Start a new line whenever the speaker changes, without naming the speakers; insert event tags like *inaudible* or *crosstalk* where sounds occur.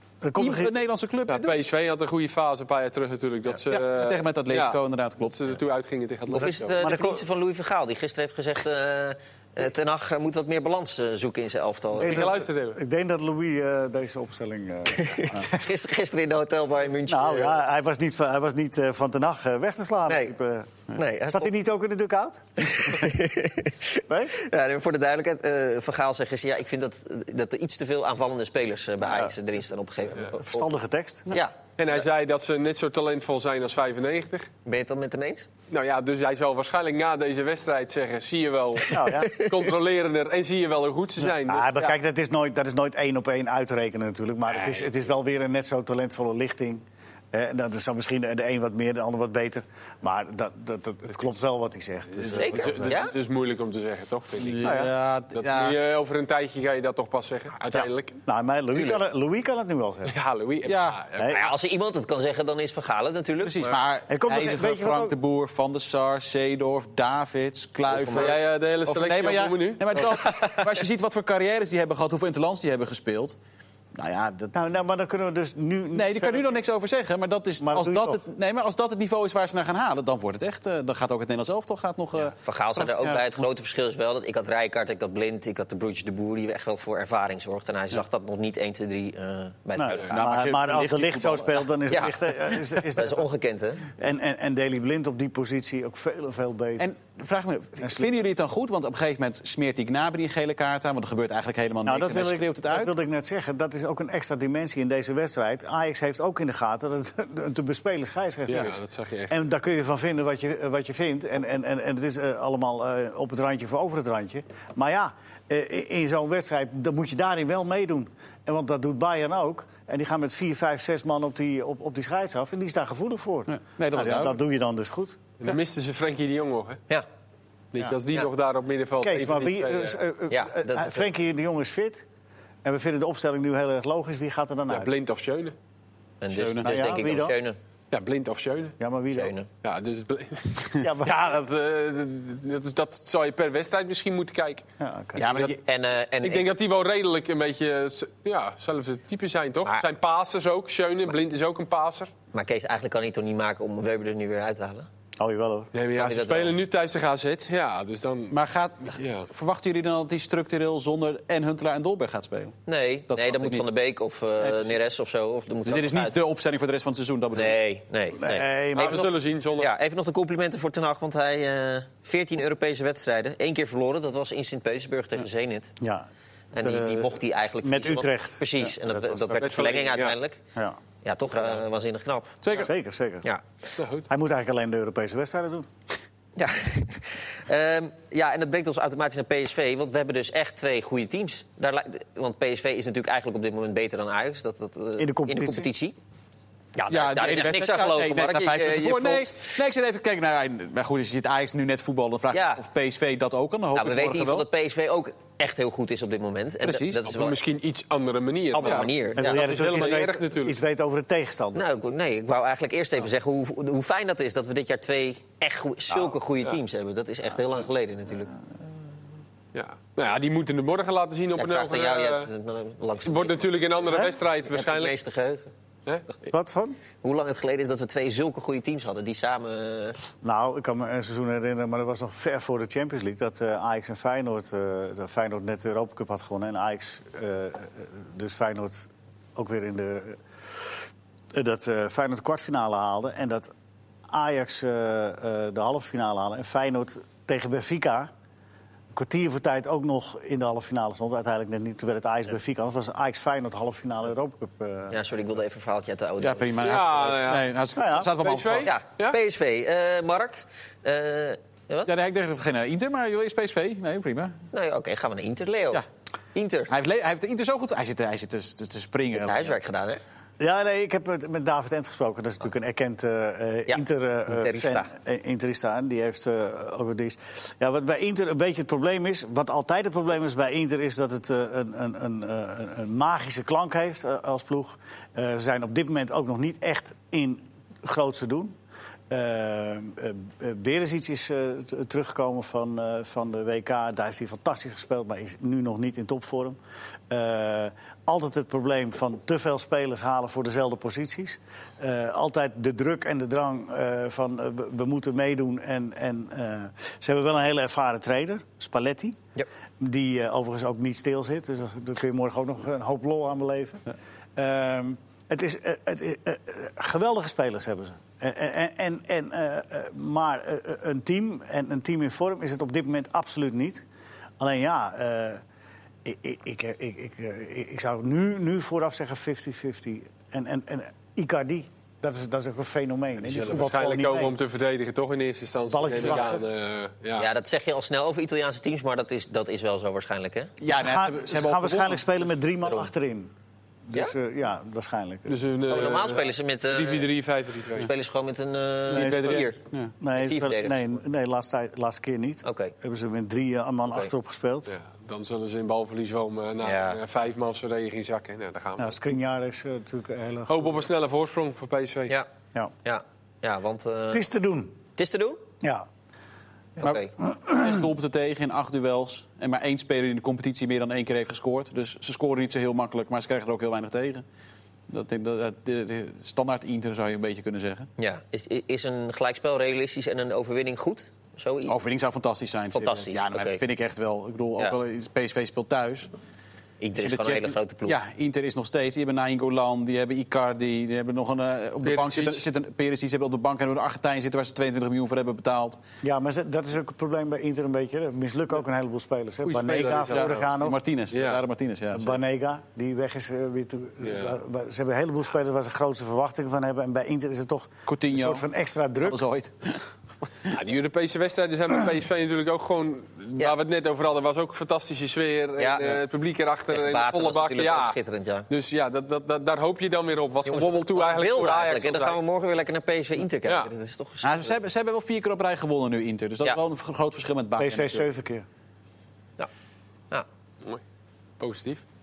Er komt
ieder-
nog geen-
een Nederlandse club... dit doet.
Ja, PSV had een goede fase een paar jaar terug natuurlijk. Dat ze, eh,
Ja, tegen met Atletico
ja,
inderdaad,
Dat
klopt.
ze er toe uitgingen tegen
Of
Atletico.
is het eh,
Maar
de
de
vriendje van Louis Vergaal die gisteren heeft gezegd... eh, eh, Ten Hag moet wat meer balans eh, zoeken in zijn elftal.
Ik
Ik
denk dat-
luisterde even.
Ik denk dat Louis eh, deze opstelling... eh,
*laughs* Gisteren, gisteren in de hotel bij München.
nou
eh,
ja, hij was niet, van- hij was niet eh, van ten nacht weg te slaan.
Nee.
Type, eh.
Nee, hij
Zat hij niet ook in de dugout? nee?
*laughs* Ja, nee, voor de duidelijkheid, eh Van Gaal zegt gisteren... Ja, ik vind dat, dat er iets te veel aanvallende spelers eh, bij Ajax erin staan op een gegeven moment.
Verstandige tekst.
Ja,
En hij zei dat ze net zo talentvol zijn als 95.
ben je het dan met hem eens?
Nou ja, dus hij zal waarschijnlijk na deze wedstrijd zeggen... zie je wel,
*laughs*
Nou ja.
controlerender en zie je wel hoe goed ze zijn. Dus,
Ah, maar
ja.
kijk, dat is, nooit, dat is nooit één op één uitrekenen natuurlijk. Maar het, is, het is wel weer een net zo talentvolle lichting. Eh, dat is dan misschien de een wat meer, de ander wat beter. Maar dat, dat, dat, het klopt wel wat hij zegt. Dus, eh,
Zeker.
Dus,
ja?
dus, dus moeilijk om te zeggen, toch? Vind ik.
ja,
Dat
ja.
moet je, eh, over een tijdje ga je dat toch pas zeggen, uiteindelijk.
ja. Nou, maar Louis, kan het, Louis kan het nu wel zeggen.
Ja, Louis. eh,
Ja.
ja.
Nee.
Nou ja, als er iemand het kan zeggen, dan is Van Gaal het natuurlijk.
Precies,
Maar-
maar
Er komt nog-
IJziger,
weet je wat
Frank
ook-
de Boer, Van der Sar, Seedorf, Davids,
Ga
Kluivert.
jij eh, de hele
Of-
selectie
nee, maar, ja,
opnoemen
nee, maar,
*laughs*
dat, maar als je ziet wat voor carrières die hebben gehad, hoeveel interlands die hebben gespeeld. Nou ja, dat,
Nou, nou, maar dan kunnen we dus nu...
nee, daar kan nu nog niks over zeggen. Maar, dat is,
Maar dat
als,
doe je
dat
toch?
het, nee, maar als dat het niveau is waar ze naar gaan halen, dan wordt het echt. eh, dan gaat ook het Nederlands elftal gaat nog. eh,
Van Gaal zei er ook
Ja.
bij. Het grote verschil is wel dat ik had Rijkaard, ik had Blind, ik had de broertje de Boer... die echt wel voor ervaring zorgt. En hij zag dat nog niet 1, 2, 3 eh, bij de
Nou,
huidige
maar,
maar als
maar,
je
als
Licht
de
die
licht zo
voetballen-
speelt, dan is het
Ja.
licht... eh, is,
*laughs*
is
Dat is ongekend, hè?
en, en, en Daley Blind op die positie ook veel, veel beter.
En vraag me, vinden jullie het dan goed? Want op een gegeven moment smeert die Gnabry een gele kaart aan, want er gebeurt eigenlijk helemaal niks.
Nou, dat
en hij
wilde, ik,
schreeuwt het
dat
uit.
wilde ik net zeggen. Dat is ook een extra dimensie in deze wedstrijd. Ajax heeft ook in de gaten dat het *laughs* een te bespelen scheidsrechter
Ja,
is.
dat zag je echt.
En daar kun je van vinden wat je, eh, wat je vindt. En, en, en, en het is eh, allemaal eh, op het randje voor over het randje. Maar ja, eh, in- in zo'n wedstrijd dan moet je daarin wel meedoen. En want dat doet Bayern ook. En die gaan met vier, vijf, zes man op die, op, op die scheids af. En die is daar gevoelig voor.
nee, dat was
ja, dat
duidelijk.
doe je dan dus goed.
En dan misten ze Frenkie de Jong nog, hè?
Ja.
Weet je, als die
Ja.
nog daar op middenveld...
Kees,
een van
maar wie...
die twee,
eh,
eh,
eh, eh,
Ja,
eh,
dat-
Frenkie de Jong is fit. En we vinden de opstelling nu heel erg logisch. Wie gaat er dan
ja,
uit?
blind of Schöne.
En dus,
Schöne.
dus
Nou ja,
denk
wie
ik ook
dan?
Schöne.
Ja, blind of Schöne.
Ja, maar wie dan?
Schöne.
Ja, dus bl-
Ja, maar-
ja dat, eh, dat, is- dat zou je per wedstrijd misschien moeten kijken.
Ja, oké.
Ja, maar
Dat-
je-
En, eh, en
Ik denk dat die wel redelijk een beetje eh, s- ja, hetzelfde type zijn, toch?
Maar-
zijn pasers ook. Schöne, blind is ook een paser.
Maar Kees, eigenlijk kan hij het toch niet maken om Weber er nu weer uit te halen?
Oh, jawel hoor.
Nee, maar
Kan
ja,
die
ze
dat
spelen
wel?
nu thuis de GZ. Ja, dus dan...
Maar gaat,
Ja.
verwachten jullie dan dat hij structureel zonder en Huntelaar en Dolberg gaat spelen?
Nee,
Dat
nee
mag
dan moet
niet.
Van der Beek of eh
precies.
Neres of zo. Of, dan moet
Dus
er
dit
nog
is niet
uit.
de opstelling voor de rest van het seizoen, dat bedoel ik.
Nee, nee, nee.
Nee, maar
Maar we zullen zien zonder...
Ja, even nog de complimenten voor Ten Hag, want hij eh 14 Europese wedstrijden. Eén keer verloren, dat was in Sint-Petersburg tegen Zenit.
Ja.
En die, die
Eh,
mocht hij eigenlijk
met
verliezen, want-
Utrecht.
Precies, en dat,
dat was
dat, werd
de-
de
met
verlenging
verlenging, ja.
uiteindelijk.
ja.
Ja, toch eh, waanzinnig knap.
Zeker.
Zeker, zeker.
Ja.
Nou, goed.
Hij moet eigenlijk alleen de Europese wedstrijden doen.
Ja. *laughs* Ehm, ja, en dat brengt ons automatisch naar PSV. Want we hebben dus echt twee goede teams. Daar, lijkt- want PSV is natuurlijk eigenlijk op dit moment beter dan Ajax. Dat, dat, eh,
competitie.
Ja, daar, daar
Ja, die
is
ene
echt niks
wedstrijd-
aan
ja,
gelogen,
nee,
Mark.
deze staan
Je-
vijf
je-
minuten voor.
je
Nee,
fronst.
nee, ik zit even kijken naar... Maar goed, je ziet Ajax nu net voetballen. Dan vraag ik
Ja.
me of PSV dat ook kan. Dat hoop
Nou, we
ik
weten in
morgen
ieder
wel.
geval dat PSV ook echt heel goed is op dit moment. En
Precies.
Dat, dat is
Op een
wel
misschien iets andere manier.
een andere
Ja.
manier.
En
Ja.
wil jij
dat is
dus ook
helemaal
iets
niet
weten-
erg natuurlijk.
Iets weten over de tegenstander.
Nou, ik- nee, ik wou eigenlijk eerst even zeggen hoe, hoe fijn dat is... dat we dit jaar twee echt goe- zulke goede teams hebben. Dat is echt heel lang geleden natuurlijk.
Ja. Nou ja, die moeten het morgen laten zien op
Ja, ik
een
vraag het aan
ogen.
jou,
eh,
jij hebt het, eh, langs
Het wordt natuurlijk een andere
Hè?
wedstrijd
Ik heb het
waarschijnlijk.
meeste geheugen.
Hè?
Wat van?
Hoe lang het geleden is dat we twee zulke goede teams hadden... die samen... eh,
Nou, ik kan me een seizoen herinneren, maar dat was nog ver voor de Champions League. Dat eh, Ajax en Feyenoord, eh, dat Feyenoord net de Europa Cup had gewonnen. En Ajax, eh, eh, dus Feyenoord ook weer in de... eh, dat eh, Feyenoord de kwartfinale haalde. En dat Ajax eh, eh, de halve finale haalde. En Feyenoord tegen Benfica... een kwartier voor tijd ook nog in de halve finale stond. Uiteindelijk net niet. Toen werd het Ajax Benfica. Anders was Ajax Feyenoord halve finale Europa Cup. eh.
Ja, sorry, ik wilde even een verhaaltje uit de auto.
Ja, prima.
Ja,
Hartstikke
nou
leuk.
ja.
Nee,
Nou
hartstikke-
ja.
het staat wel
PSV?
beantwoord.
Ja,
Ja?
PSV. eh, Mark? Eh, ja, wat?
Ja, nee, ik dacht geen naar Inter, maar joh, is PSV. Nee, prima.
Nee, oké, gaan we naar Inter. Leo.
Ja.
Inter.
Hij heeft, le- hij heeft de Inter zo goed... Hij zit, hij zit dus te, te- te springen.
Huiswerk gedaan, hè?
Ja, nee, ik heb met, met David Ent gesproken. Dat is natuurlijk een erkend eh, eh,
Ja,
Inter, eh, eh,
Interista.
fan. Eh, Interista. En die heeft eh, ook die is. Ja, wat bij Inter een beetje het probleem is... wat altijd het probleem is bij Inter... is dat het eh, een, een, een, eh, een- een magische klank heeft eh, als ploeg. Eh, Ze zijn op dit moment ook nog niet echt in grootste doen. Eh, eh, Berezic is eh, t- teruggekomen van, eh, van de WK. Daar heeft hij fantastisch gespeeld, maar is nu nog niet in topvorm. Eh, altijd het probleem van te veel spelers halen voor dezelfde posities. Eh, altijd de druk en de drang eh, van eh, we, we moeten meedoen. En, en, eh, ze hebben wel een hele ervaren trainer, Spalletti.
Ja.
Die eh, overigens ook niet stil zit. Dus daar- daar kun je morgen ook nog een hoop lol aan beleven. Ehm, het is, eh, het, eh, eh, geweldige spelers hebben ze. En, en, en, en, eh, eh, maar eh, eh, een team en een team in vorm is het op dit moment absoluut niet. Alleen ja, eh, ik, ik, ik, ik, ik, eh, ik- ik zou nu, nu vooraf zeggen 50-50. En, en, en Icardi, dat is, dat is ook een fenomeen. En die
zullen
voetbalt
waarschijnlijk
gewoon
komen
niet
om te verdedigen, toch in eerste instantie.
Balletjes
neem ik aan,
wachten.
eh, ja.
Ja, dat zeg je al snel over Italiaanse teams, maar dat is, dat is wel zo waarschijnlijk, hè?
Ja,
mee.
nee,
Ze
hebben-
gaan, ze
hebben al
gaan
gewonnen.
waarschijnlijk spelen met drie man
Daarom.
achterin. Dus ja, ja waarschijnlijk.
Dus een, eh,
Oh, normaal spelen ze met... eh,
3-4-3, 5-3-2.
spelen ze gewoon met een... eh,
Nee,
vier.
twee, drie.
Ja.
Nee,
Met vier
spelen- nee,
verdedigers.
nee laatste, tijd- laatste keer niet.
Oké.
Hebben ze met drie eh, man achterop gespeeld.
Ja, dan zullen ze in balverlies wel eh, na
Ja.
eh, vijf maal zijn regen zakken. Nou, daar gaan we.
Nou, Skriniar is eh, natuurlijk een hele
Hoop op een snelle voorsprong voor PSV.
Ja,
Ja.
ja, ja, want... eh,
Het is te doen.
het is te doen?
Ja.
Oké.
Zes doelpunten tegen in acht duels. En maar één speler die in de competitie meer dan één keer heeft gescoord. Dus ze scoren niet zo heel makkelijk, maar ze krijgen er ook heel weinig tegen. Dat, dat, dat, de- de- standaard Inter zou je een beetje kunnen zeggen.
Ja. Is, is een gelijkspel realistisch en een overwinning goed? Zoiets?
Overwinning zou fantastisch zijn.
Fantastisch,
Ja, dat
oké.
vind ik echt wel. Ik bedoel,
Ja.
ook wel, PSV speelt thuis.
Inter is
Als Dus je
gewoon
de
een
check-
hele grote ploeg.
Ja, Inter is nog steeds. Die hebben Nainggolan, die hebben Icardi, die hebben nog een... eh, op de
Perisic.
bank zitten, zitten, Perisic hebben op de bank en de Argentijn zitten... waar ze 22 miljoen voor hebben betaald.
ja, maar ze- dat is ook het probleem bij Inter een beetje. Er mislukken ook een heleboel spelers. Hè.
Goeie
Banega,
speler is dat
vorig jaar nog.
Martinez,
Ja.
Lautaro Martinez, ja.
Banega, die weg is eh, weer toe.
Ja.
waar- waar- Ze hebben een heleboel spelers waar ze grootste verwachtingen van hebben. En bij Inter is het toch
Coutinho.
een soort van extra druk.
Dat is ooit.
Ja, die Europese wedstrijden zijn bij PSV natuurlijk ook gewoon... Waar we het net over hadden, was ook een fantastische sfeer.
Ja.
en, eh, het publiek erachter
Tegen
en de
Baten
volle
was
bak.
natuurlijk ook
Ja.
schitterend, ja.
Dus ja, dat, dat, dat, daar hoop je dan weer op. Wat Van Bommel toe
wat
eigenlijk
wilde
voor Ajax
eigenlijk. En dan gaan we morgen weer lekker naar PSV Inter kijken.
Ja.
Dat is toch
Ja, Nou, ze, ze hebben, ze hebben wel vier keer op rij gewonnen nu, Inter. Dus dat
Ja.
is wel een v- groot verschil met Bayern.
PSV
natuurlijk.
zeven keer.
Ja. Ja.
Mooi. Positief.